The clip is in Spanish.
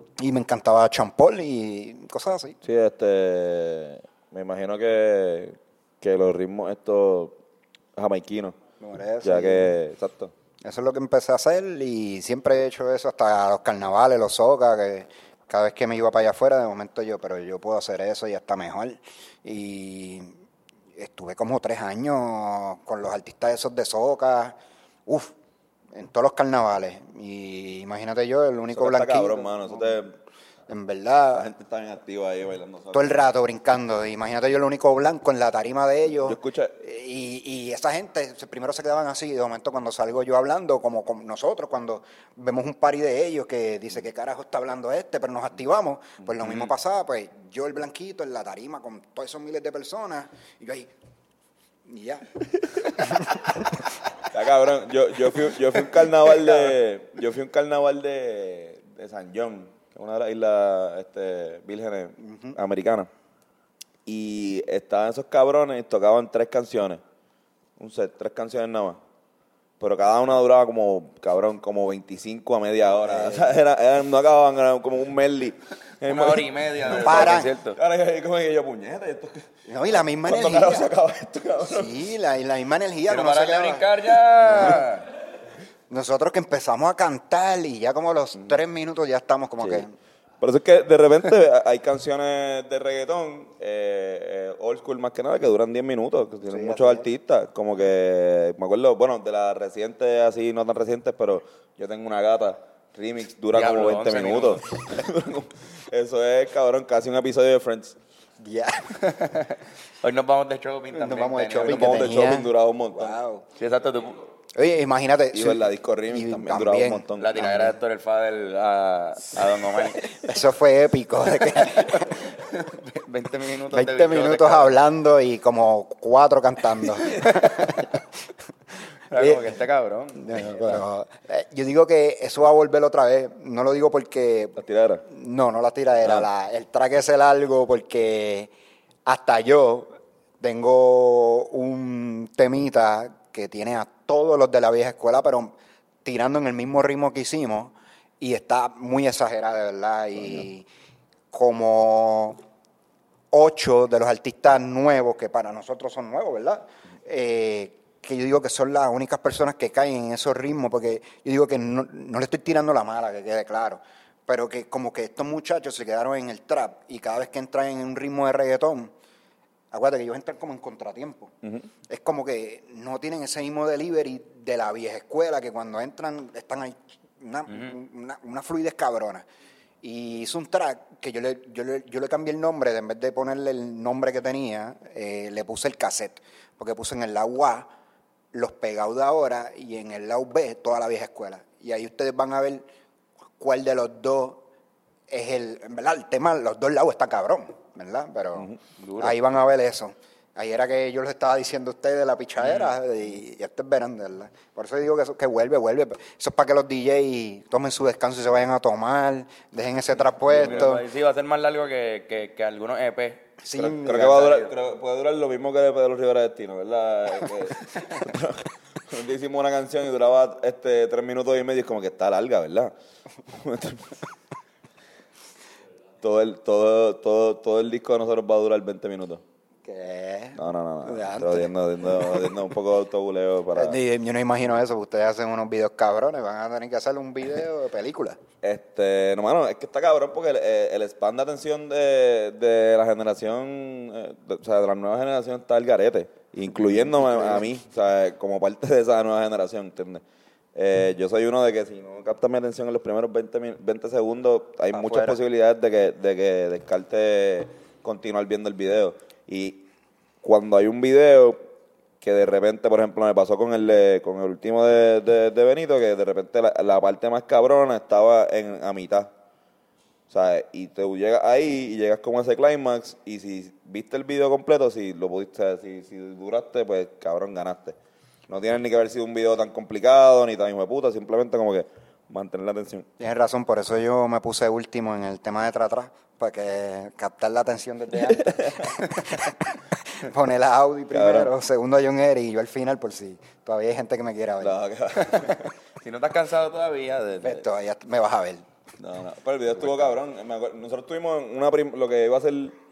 Y me encantaba Champol y cosas así. Sí, este. Me imagino que, que los ritmos estos jamaiquinos. Por eso. Ya que. Exacto. Eso es lo que empecé a hacer y siempre he hecho eso hasta los carnavales, los socas, que cada vez que me iba para allá afuera, de momento yo, pero yo puedo hacer eso y hasta mejor. Y estuve como tres años con los artistas esos de soca, uff, en todos los carnavales. Y imagínate yo, el único Eso está blanquito. cabrón, mano. Eso te- En la verdad, gente está bien activa ahí bailando. sola. todo el rato brincando. Imagínate yo el único blanco en la tarima de ellos. Yo escuché- Y, y esa gente se- primero se quedaban así. y De momento, cuando salgo yo hablando, como con nosotros, cuando vemos un party de ellos que dice qué carajo está hablando este, pero nos activamos, pues lo mismo pasaba. Pues yo el blanquito en la tarima con todos esos miles de personas. Y yo ahí. Y ya. Está cabrón. Yo, yo, fui, yo fui un carnaval de. Yo fui un carnaval de, de San John, que es una de las islas este, vírgenes americanas. Y estaban esos cabrones y tocaban tres canciones. Un set, tres canciones nada más. Pero cada una duraba como, cabrón, como 25 a media Eh. hora. O sea, era- eran- no acababan, eran como un medley. Una hora y media. de- Para. de concierto. Ahora yo como que yo, puñeta, ¿y esto qué? No, y la misma ¿cuándo carajo se energía. acaba esto, cabrón? Sí, la, y la misma energía. Quiero que no se parar de acaba. brincar ya. Nosotros que empezamos a cantar y ya como a los tres minutos ya estamos como Sí. que. Por eso es que de repente hay canciones de reggaetón, eh, eh, old school más que nada, que duran 10 minutos, que tienen Sí, muchos así es. artistas, como que, me acuerdo, bueno, de las recientes, así, no tan recientes, pero yo tengo una gata, remix, dura Diablo, como 20 11 minutos. eso es, cabrón, casi un episodio de Friends. Ya. Hoy nos vamos de shopping también. Nos vamos de Tenía- shopping. Nos vamos de tenía. shopping, duraba un montón. Wow. Sí, exacto. Tú, Oye, imagínate. Y sí, ver la disco remix y también, duraba un montón. la tiradera de Héctor el Fader a, a Don Omar. Eso fue épico. de que 20 minutos. de 20 bichote, minutos cabrón. hablando y como cuatro cantando. Era como que este cabrón. Pero, eh, yo digo que eso va a volver otra vez. No lo digo porque La tiradera. No, no la tiradera, la- el track ese largo porque hasta yo tengo un temita que tiene a todos los de la vieja escuela, pero tirando en el mismo ritmo que hicimos y está muy exagerada, de verdad. Y como ocho de los artistas nuevos, que para nosotros son nuevos, ¿verdad? Eh, que yo digo que son las únicas personas que caen en esos ritmos, porque yo digo que no, no le estoy tirando la mala, que quede claro, pero que como que estos muchachos se quedaron en el trap y cada vez que entran en un ritmo de reggaetón, acuérdate que ellos entran como en contratiempo. Es como que no tienen ese mismo delivery de la vieja escuela, que cuando entran están ahí una, una- una fluidez cabrona. Y hizo un track que yo le, yo, le, yo le cambié el nombre, de en vez de ponerle el nombre que tenía, eh, le puse el cassette, porque puse en el lado A los pegados de ahora y en el lado B toda la vieja escuela. Y ahí ustedes van a ver cuál de los dos es el, en verdad, el tema, los dos lados está cabrón, ¿verdad? Pero ahí van a ver eso. Ahí era que yo les estaba diciendo a ustedes de la pichadera y, y esto es verano, ¿verdad? Por eso digo que, eso- que vuelve, vuelve. Eso es para que los DJs tomen su descanso y se vayan a tomar, dejen ese trap puesto. Sí, va a ser más largo que, que, que algunos E EP. Sí, creo, creo que va a durar, creo que puede durar lo mismo que de Pedro Rivera Destino, ¿verdad? Que- Un día hicimos una canción y duraba este, tres minutos y medio, es como que está larga, ¿verdad? todo, el, todo, todo, todo el disco de nosotros va a durar 20 minutos. ¿Qué? No, no, no. no. Ya, Pero diendo- diendo- diendo un poco de autobuleo para... Eh, Yo no imagino eso, porque ustedes hacen unos videos cabrones, van a tener que hacer un video de película. Este, no, mano, es que está cabrón porque el, eh, el span de atención de, de la generación, eh, de- o sea, de la nueva generación está el garete, incluyéndome a, a mí, o sea, como parte de esa nueva generación, ¿entiendes? Eh, yo soy uno de que si no capta mi atención en los primeros 20, min- 20 segundos, hay muchas posibilidades de que, de que descarte continuar viendo el video. Y cuando hay un video que de repente, por ejemplo, me pasó con el de- con el último de, de- de Benito, que de repente la, la parte más cabrona estaba en, a mitad. O sea, y te llegas ahí y llegas como a ese climax y si viste el video completo, si lo pudiste, si, si duraste, pues cabrón, ganaste. No tiene ni que haber sido un video tan complicado ni tan hijo de puta, simplemente como que mantener la atención. Tienes razón, por eso yo me puse último en el tema de atrás, para que captar la atención desde antes. poner a Audi primero, Cabrón. segundo a John Eric y yo al final por si todavía hay gente que me quiera ver. No, cabrón. Si no estás cansado todavía, de- de- Pues todavía me vas a ver. No, no. Pero el video estuvo cabrón. Me acuer- Nosotros tuvimos una prim- lo que iba a ser